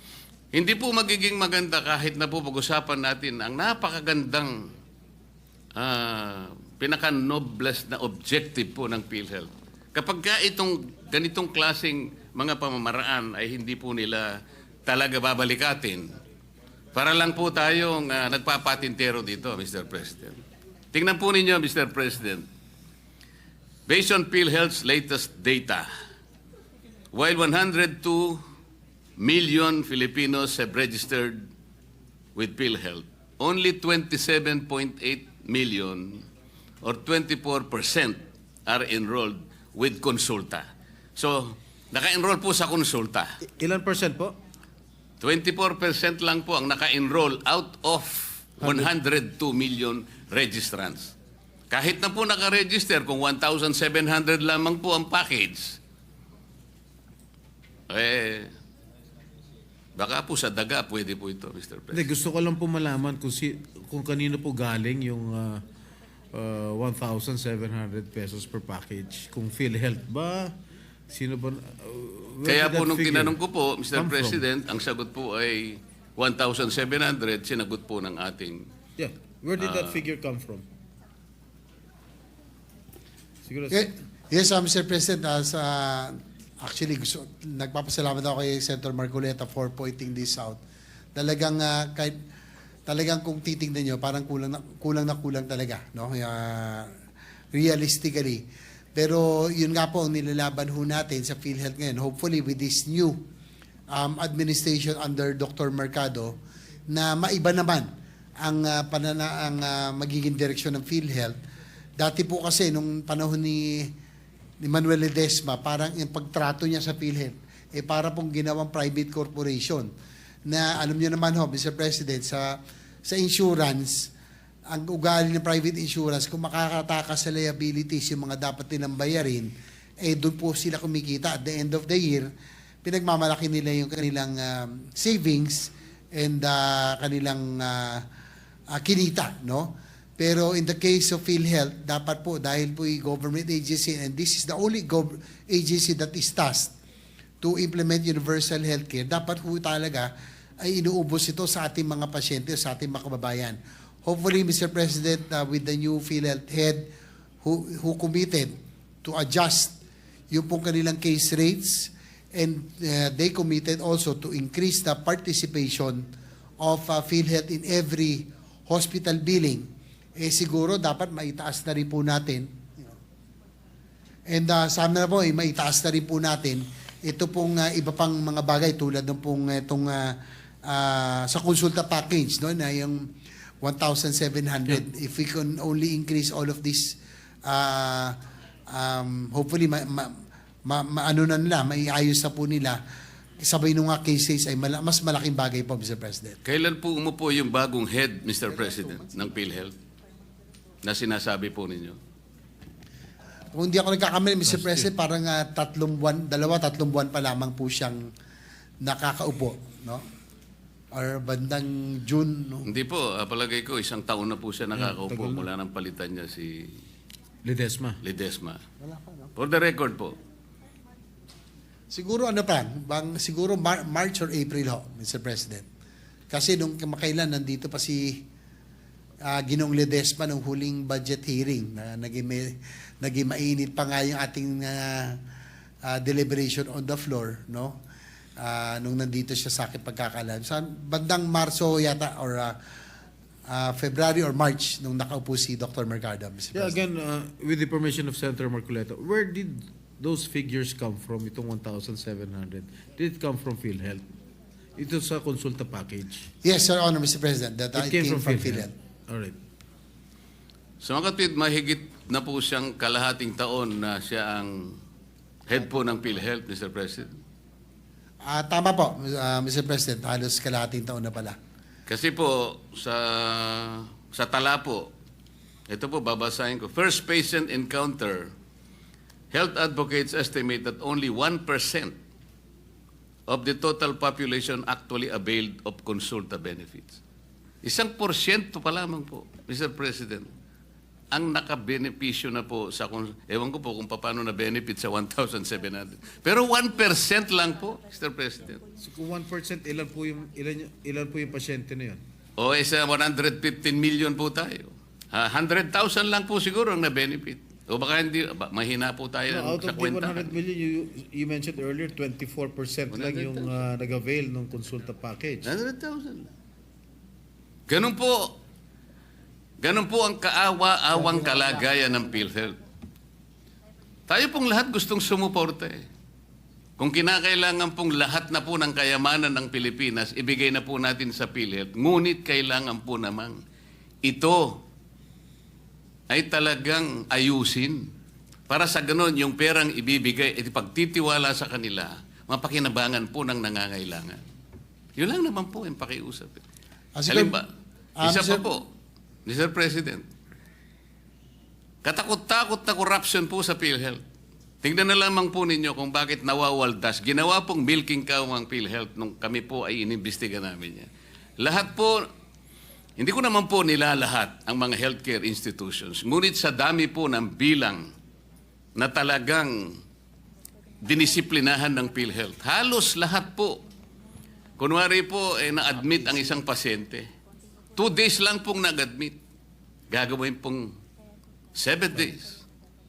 hindi po magiging maganda kahit na po pag-usapan natin ang napakagandang ah, pinaka-noblest na objective po ng PhilHealth. Kapag ka itong ganitong klaseng mga pamamaraan ay hindi po nila talaga babalikatin, para lang po tayong ah, nagpapatintero dito, Mr. President. Tingnan po ninyo, Mr. President. Based on PhilHealth's latest data, while 102 million Filipinos have registered with PhilHealth, only 27.8 million or 24% are enrolled with Consulta. So, naka-enroll po sa Consulta. Ilan percent po? 24% lang po ang naka-enroll out of 102 million registrants. Kahit na po naka-register, kung 1,700 lamang po ang package, eh, baka po sa daga pwede po ito, Mr. Hindi, President. gusto ko lang po malaman kung, si, kung kanino po galing yung ah, ah, 1,700 pesos per package. Kung PhilHealth ba? Sino ba? uh, Kaya po nung figure tinanong ko po, Mr. come from? President, ang sagot po ay 1,700, sinagot po ng ating Yeah. Where did Ah. that figure come from? Siguro, Ye- Yes, uh, Mr. President, as uh, actually gusto, nagpapasalamat ako kay Senator Marcoleta for pointing this out. Talagang uh, kahit talagang kung titingnan niyo parang kulang na kulang na kulang talaga, no? Uh, realistically. Pero yun nga po ang nilalaban ho natin sa PhilHealth ngayon. Hopefully with this new um, administration under Dr. Mercado na maiba naman ang uh, panana ang uh, magiging direksyon ng PhilHealth. Dati po kasi nung panahon ni ni Manuel Ledesma, parang yung pagtrato niya sa PhilHealth eh para pong ginawang private corporation na alam niyo naman ho, Mr. President, sa sa insurance, ang ugali ng private insurance, kung makakatakas sa liabilities yung mga dapat nilang bayarin, eh doon po sila kumikita. At the end of the year, pinagmamalaki nila yung kanilang um, savings and uh, kanilang uh, uh, kinita, no? Pero in the case of PhilHealth, dapat po dahil po yung government agency and this is the only agency that is tasked to implement universal healthcare, dapat po talaga ay inuubos ito sa ating mga pasyente, sa ating mga kababayan. Hopefully, Mr. President, uh, with the new PhilHealth head who, who committed to adjust yung pong kanilang case rates and uh, they committed also to increase the participation of uh, PhilHealth in every hospital billing, eh siguro dapat maitaas na rin po natin And uh, sana na po, eh, maitaas na rin po natin ito pong uh, iba pang mga bagay tulad ng pong uh, itong uh, uh, sa konsulta package no na yung 1,700 if we can only increase all of this uh, um, hopefully ma, ma, ma, ma- ano na nila maiayos na po nila sabay nung nga cases ay mala- mas malaking bagay po Mr. President Kailan po umupo yung bagong head, Mr. President, ng PhilHealth na sinasabi po ninyo? Kung hindi ako nagkakamali, Mr. President, parang ah, tatlong buwan, dalawa, tatlong buwan pa lamang po siyang nakakaupo, no? Or bandang June, no? Hindi po, ah, palagay ko isang taon na po siya nakakaupo tagal na. mula nang palitan niya si Ledesma. Ledesma. For the record po, Siguro ano pa, bang, siguro Mar- March or April ho, Mr. President. Kasi nung kamakailan, nandito pa si ah, Ginong Ledesma nung huling budget hearing na naging, may, naging mainit pa nga yung ating ah, ah, deliberation on the floor, no? Ah, nung nandito siya sa akin pagkakalam. Sa bandang Marso yata or ah, ah, February or March nung nakaupo si Dr. Mercado, Mr. Yeah, again, uh, with the permission of Senator Marcoleta, where did those figures come from, itong 1,700? Did it come from PhilHealth? Ito sa konsulta package. Yes, Your Honor, Mr. President, that I It came from PhilHealth. PhilHealth. Alright. sa mga kapit, mahigit na po siyang kalahating taon na siya ang head po ng PhilHealth, Mr. President. Ah, tama po, ah, Mr. President, halos kalahating taon na pala. Kasi po, sa, sa tala po, ito po babasahin ko. First patient encounter, health advocates estimate that only 1% of the total population actually availed of consulta benefits. Isang porsyento pa lamang po, Mr. President, ang nakabenepisyo na po sa, ewan ko po kung paano na benefit sa 1,700. Pero 1% lang po, Mr. President. So kung 1%, ilan po yung, ilan, ilan po yung pasyente na yun? O isa 115 million po tayo. Ha, 100,000 lang po siguro ang na-benefit. O baka hindi, ba, mahina po tayo No, out sa of the kwenta. 100 million, you, you mentioned earlier, 24% lang yung uh, nag-avail ng konsulta package. 100,000 lang. Ganun po. Ganun po ang kaawa-awang kalagayan ng PhilHealth. Tayo pong lahat gustong sumuporta eh. Kung kinakailangan pong lahat na po ng kayamanan ng Pilipinas, ibigay na po natin sa PhilHealth. Ngunit kailangan po namang ito ay talagang ayusin. Para sa ganun, yung perang ibibigay, at pagtitiwala sa kanila, mapakinabangan po ng nangangailangan. Yun lang naman po yung pakiusap. eh. Ah, siguro- Halimbawa, Ah, isa pa Mr. po, Mr. President, katakot-takot na corruption po sa PhilHealth. Tingnan na lamang po ninyo kung bakit nawawaldas. Ginawa pong milking cow ang PhilHealth nung kami po ay inimbestiga namin yan. Lahat po, hindi ko naman po nilalahat ang mga healthcare institutions. Ngunit sa dami po ng bilang na talagang dinisiplinahan ng PhilHealth. Halos lahat po. Kunwari po, eh, na-admit ang isang pasyente. Two days lang pong nag-admit. Gagawin pong seven days